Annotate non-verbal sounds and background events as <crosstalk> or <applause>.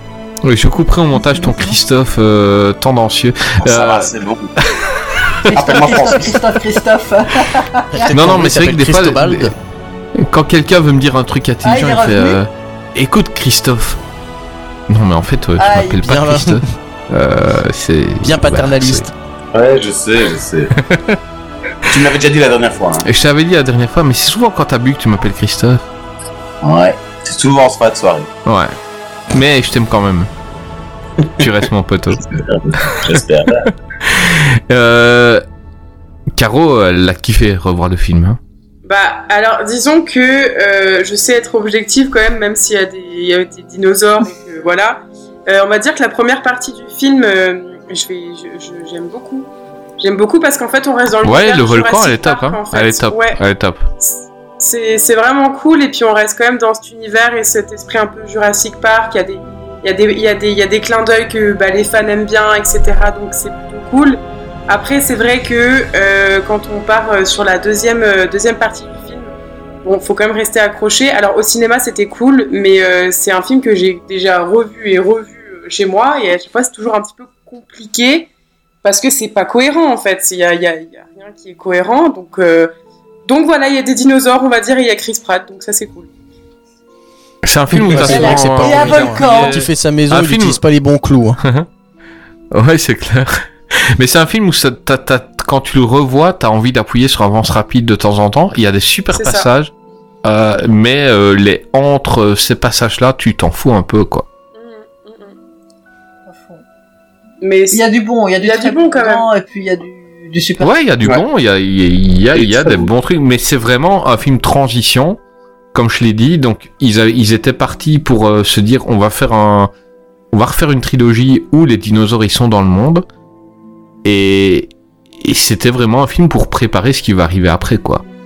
Oui, je couperai au montage ton Christophe euh, tendancieux. Ça va, Euh, c'est bon. Christophe, Ah, Appelle-moi François. Christophe, Christophe. Non, non, mais c'est vrai que des fois, Christobald. les- quand quelqu'un veut me dire un truc intelligent, Ah, il est il fait revenu euh, Écoute, Christophe. Non, mais en fait, euh, tu Ah, il m'appelles pas vient là. Christophe. Euh, c'est. voilà, Bien paternaliste. Ouais, je sais, je sais. <laughs> tu me l'avais déjà dit la dernière fois. hein. c'est- Et je t'avais dit la dernière fois, mais c'est souvent quand t'as bu que tu m'appelles Christophe. Ouais. hein. C'est souvent en soirée de soirée. Ouais. Mais je t'aime quand même. tu restes mon poteau. <laughs> J'espère. <laughs> Euh, Caro, elle a kiffé revoir le film. hein. Bah, alors, disons que euh, je sais être objective quand même, même s'il y a des, il y a des dinosaures, et que, voilà. Euh, on va dire que la première partie du film, euh, je vais, je- je- j'aime beaucoup. J'aime beaucoup parce qu'en fait, on reste dans le Ouais, univers le volcan, Jurassic elle est top. Park, hein. en fait. Elle est top. Ouais. Elle est top. c'est c'est vraiment cool et puis on reste quand même dans cet univers et cet esprit un peu Jurassic Park. Il y a des, il y a des, il y a des, il y a des clins d'œil que bah, les fans aiment bien, etc. Donc c'est plutôt cool. Après, c'est vrai que euh, quand on part euh, sur la deuxième, euh, deuxième partie du film, bon, faut quand même rester accroché. Alors au cinéma, c'était cool, mais euh, c'est un film que j'ai déjà revu et revu euh, chez moi et à chaque fois, c'est toujours un petit peu compliqué parce que c'est pas cohérent en fait. Il y a, il y a- il y a rien qui est cohérent, donc. euh, donc voilà, il y a des dinosaures, on va dire, et il y a Chris Pratt, donc ça c'est cool. C'est un film où Ouais, t'as c'est vrai que c'est souvent, pas euh, envie, hein. Quand il fait sa maison, Un il film- n'utilise pas les bons clous. hein. Ouais, c'est clair. <laughs> Mais c'est un film où ça, t'as- t'as- quand tu le revois, t'as envie d'appuyer sur avance rapide de temps en temps. Il y a des super C'est ça. passages, euh, mais euh, les entre euh, ces passages-là, tu t'en fous un peu, quoi. Mais il y a du bon, il y a du très bon quand même. Et puis il y a du, du super. Ouais, il y a du bon, il y a, il y a- il y a- il y a très des bons trucs, mais c'est vraiment un film transition, comme je l'ai dit. Donc ils, avaient- ils étaient partis pour euh, se dire, on va faire un, on va refaire une trilogie où les dinosaures ils sont dans le monde, et, et c'était vraiment un film pour préparer ce qui va arriver après, quoi.